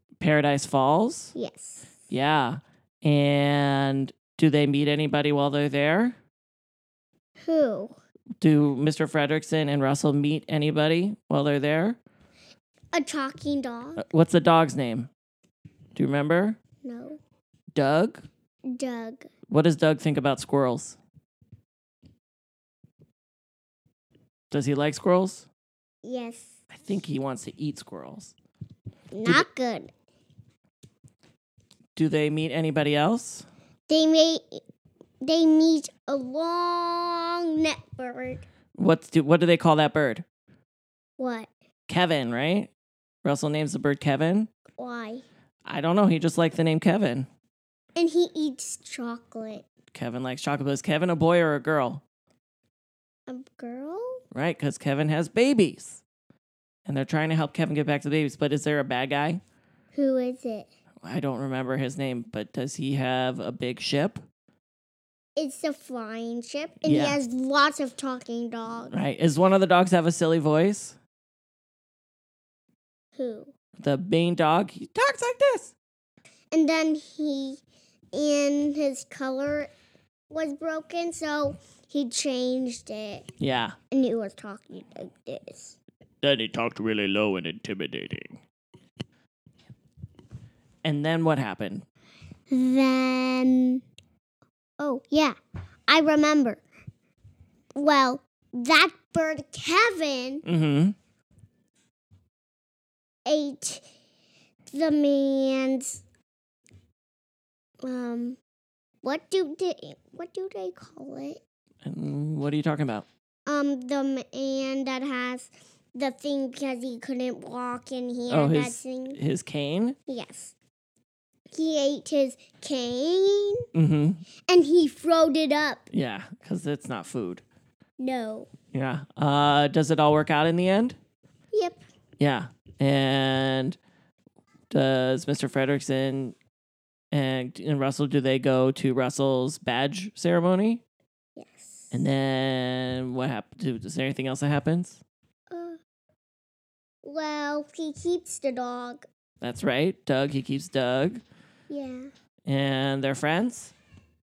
Paradise Falls? yes Yeah. And do they meet anybody while they're there? who Do Mr. Fredrickson and Russell meet anybody while they're there? A talking dog? Uh, What's the dog's name? Do you remember? No. Doug? Doug. What does Doug think about squirrels? Does he like squirrels? Yes. I think he wants to eat squirrels. Not good. Do they meet anybody else? They may they meet a long neck bird. What's do what do they call that bird? What? Kevin, right? Russell names the bird Kevin. Why? I don't know. He just liked the name Kevin. And he eats chocolate. Kevin likes chocolate. Is Kevin a boy or a girl? A girl? Right, because Kevin has babies. And they're trying to help Kevin get back to the babies. But is there a bad guy? Who is it? I don't remember his name, but does he have a big ship? It's a flying ship and Yeah. he has lots of talking dogs. Right. Is one of the dogs have a silly voice? Who? The main dog, he talks like this. And then he and his color was broken, so he changed it Yeah. and he was talking like this. Then he talked really low and intimidating. And then what happened? Then, oh, yeah, I remember. Well, that bird, Kevin, Mm-hmm. ate the man's. Um, what do they, what do they call it? And what are you talking about? Um, the man that has the thing because he couldn't walk and he Oh, had that his- thing. His cane? Yes. he ate his cane Mm-hmm. and he throwed it up. Yeah, because it's not food. No. Yeah. Uh, does it all work out in the end? Yep. Yeah. And does Mr. Frederickson and, and Russell, do they go to Russell's badge ceremony? Yes. And then what happens? Is there anything else that happens? Uh, well, he keeps the dog. That's right. Doug, he keeps Doug. Yeah. And they're friends?